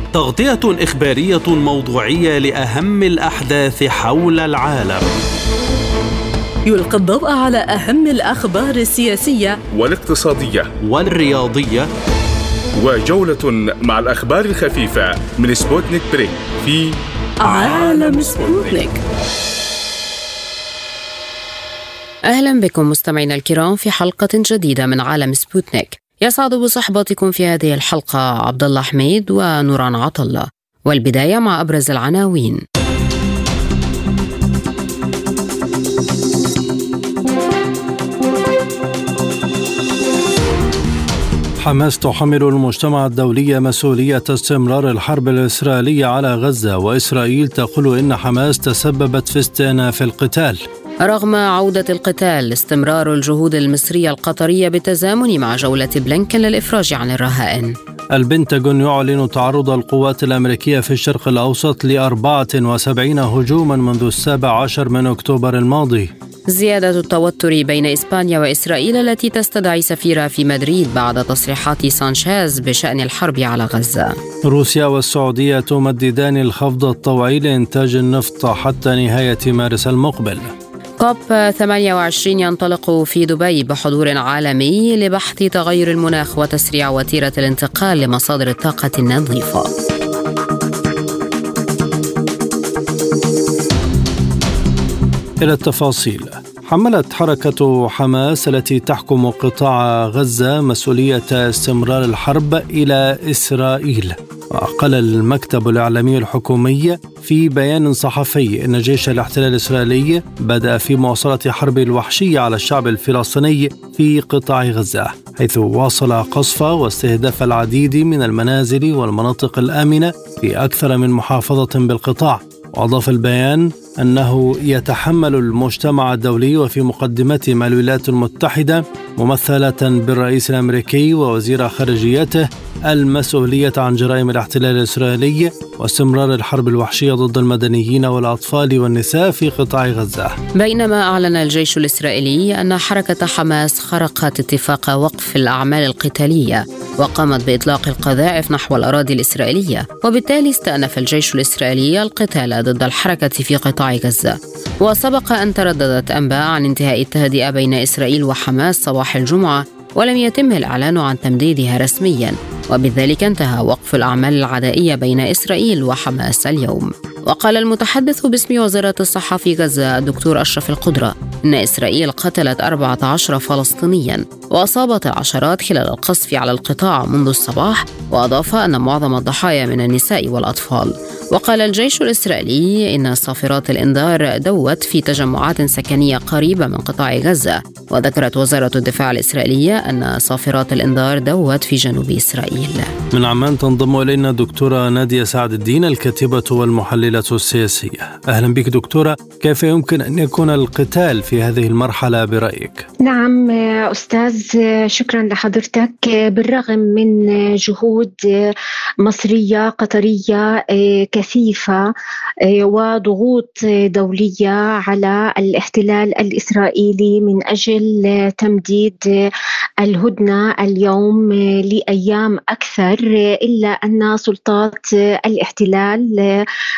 تغطية إخبارية موضوعية لأهم الأحداث حول العالم. يلقي الضوء على أهم الأخبار السياسية والاقتصادية. والرياضية. وجولة مع الأخبار الخفيفة من سبوتنيك بريك في عالم سبوتنيك. أهلا بكم مستمعينا الكرام في حلقة جديدة من عالم سبوتنيك. يسعد بصحبتكم في هذه الحلقة عبد الله حميد ونوران عطلة والبداية مع أبرز العناوين. حماس تحمل المجتمع الدولي مسؤولية استمرار الحرب الإسرائيلية على غزة وإسرائيل تقول إن حماس تسببت في استئناف القتال. رغم عودة القتال استمرار الجهود المصرية القطرية بالتزامن مع جولة بلينكن للإفراج عن الرهائن. البنتاغون يعلن تعرض القوات الأمريكية في الشرق الأوسط ل 74 هجوما منذ السابع عشر من أكتوبر الماضي. زيادة التوتر بين إسبانيا وإسرائيل التي تستدعي سفيرها في مدريد بعد تصريحات سانشيز بشأن الحرب على غزة. روسيا والسعودية تمددان الخفض الطوعي لإنتاج النفط حتى نهاية مارس المقبل. كوب 28 ينطلق في دبي بحضور عالمي لبحث تغير المناخ وتسريع وتيرة الانتقال لمصادر الطاقة النظيفة. إلى التفاصيل حملت حركة حماس التي تحكم قطاع غزة مسؤولية استمرار الحرب إلى إسرائيل وقال المكتب الإعلامي الحكومي في بيان صحفي أن جيش الاحتلال الإسرائيلي بدأ في مواصلة حرب الوحشية على الشعب الفلسطيني في قطاع غزة حيث واصل قصف واستهداف العديد من المنازل والمناطق الآمنة في أكثر من محافظة بالقطاع. وأضاف البيان أنه يتحمل المجتمع الدولي وفي مقدمتهم الولايات المتحدة ممثلة بالرئيس الأمريكي ووزير خارجيته المسؤولية عن جرائم الاحتلال الإسرائيلي واستمرار الحرب الوحشية ضد المدنيين والأطفال والنساء في قطاع غزة. بينما أعلن الجيش الإسرائيلي أن حركة حماس خرقت اتفاق وقف الأعمال القتالية وقامت بإطلاق القذائف نحو الأراضي الإسرائيلية وبالتالي استأنف الجيش الإسرائيلي القتال ضد الحركة في قطاع غزة. وسبق أن ترددت أنباء عن انتهاء التهدئة بين إسرائيل وحماس صباح الجمعة ولم يتم الإعلان عن تمديدها رسميا وبذلك انتهى وقف الأعمال العدائية بين إسرائيل وحماس اليوم. وقال المتحدث باسم وزارة الصحة في غزة الدكتور أشرف القدرة إن إسرائيل قتلت 14 فلسطينيا وأصابت العشرات خلال القصف على القطاع منذ الصباح وأضاف أن معظم الضحايا من النساء والأطفال. وقال الجيش الإسرائيلي إن صافرات الإنذار دوت في تجمعات سكنية قريبة من قطاع غزة. وذكرت وزارة الدفاع الإسرائيلية أن صافرات الإنذار دوت في جنوب إسرائيل. من عمان تنضم إلينا الدكتورة نادية سعد الدين الكاتبة والمحللة السياسية أهلا بك دكتورة كيف يمكن أن يكون القتال في هذه المرحلة برأيك؟ نعم أستاذ شكرا لحضرتك بالرغم من جهود مصرية قطرية كثيفة وضغوط دولية على الاحتلال الإسرائيلي من أجل تمديد الهدنة اليوم لأيام أكثر إلا أن سلطات الاحتلال